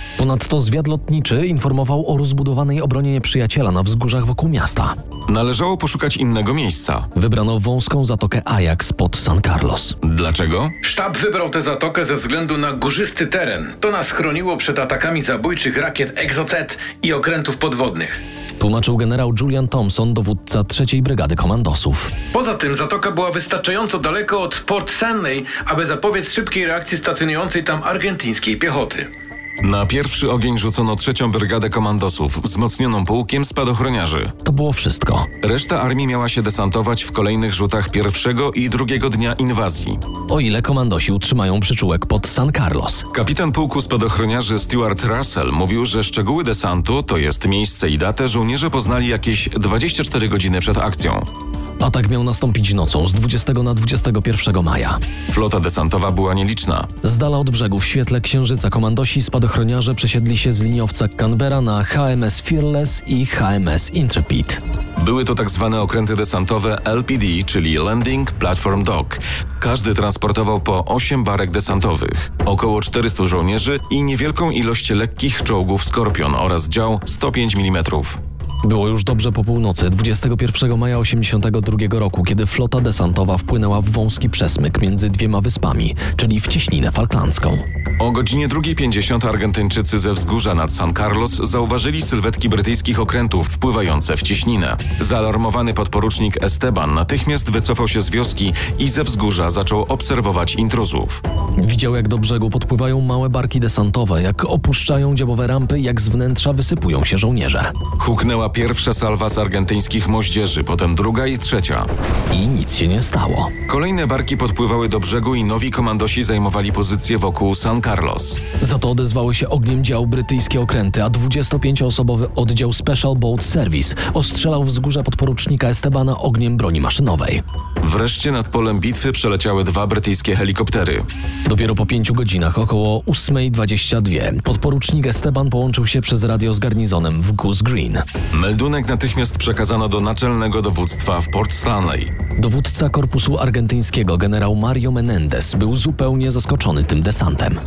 Ponadto zwiad lotniczy informował o rozbudowanej obronie nieprzyjaciela na wzgórzach wokół miasta. Należało poszukać innego miejsca. Wybrano wąską zatokę Ajax pod San Carlos. Dlaczego? Sztab wybrał tę zatokę ze względu na górzysty teren. To nas chroniło przed atakami zabójczych rakiet Exocet i okrętów podwodnych. Tłumaczył generał Julian Thompson, dowódca III Brygady Komandosów. Poza tym zatoka była wystarczająco daleko od Port Stanley, aby zapobiec szybkiej reakcji stacjonującej tam argentyńskiej piechoty. Na pierwszy ogień rzucono trzecią brygadę komandosów, wzmocnioną pułkiem spadochroniarzy. To było wszystko. Reszta armii miała się desantować w kolejnych rzutach pierwszego i drugiego dnia inwazji. O ile komandosi utrzymają przyczółek pod San Carlos. Kapitan pułku spadochroniarzy Stuart Russell mówił, że szczegóły desantu, to jest miejsce i datę, żołnierze poznali jakieś 24 godziny przed akcją. Atak miał nastąpić nocą z 20 na 21 maja. Flota desantowa była nieliczna. Z dala od brzegu w świetle księżyca komandosi spadochroniarze przesiedli się z liniowca Canberra na HMS Fearless i HMS Intrepid. Były to tak zwane okręty desantowe LPD, czyli Landing Platform Dock. Każdy transportował po 8 barek desantowych, około 400 żołnierzy i niewielką ilość lekkich czołgów Skorpion oraz dział 105 mm. Było już dobrze po północy, 21 maja 1982 roku, kiedy flota desantowa wpłynęła w wąski przesmyk między dwiema wyspami, czyli w cieśninę falklandzką. O godzinie 2.50 Argentyńczycy ze wzgórza nad San Carlos zauważyli sylwetki brytyjskich okrętów wpływające w ciśninę. Zaalarmowany podporucznik Esteban natychmiast wycofał się z wioski i ze wzgórza zaczął obserwować intruzów. Widział, jak do brzegu podpływają małe barki desantowe, jak opuszczają dziobowe rampy, jak z wnętrza wysypują się żołnierze. Huknęła pierwsza salwa z argentyńskich moździerzy, potem druga i trzecia. I nic się nie stało. Kolejne barki podpływały do brzegu i nowi komandosi zajmowali pozycje wokół San Carlos. Za to odezwały się ogniem dział brytyjskie okręty, a 25-osobowy oddział Special Boat Service ostrzelał wzgórze podporucznika Estebana ogniem broni maszynowej. Wreszcie nad polem bitwy przeleciały dwa brytyjskie helikoptery. Dopiero po pięciu godzinach, około 8.22, podporucznik Esteban połączył się przez radio z garnizonem w Goose Green. Meldunek natychmiast przekazano do naczelnego dowództwa w Port Stanley. Dowódca korpusu argentyńskiego, generał Mario Menendez, był zupełnie zaskoczony tym desantem.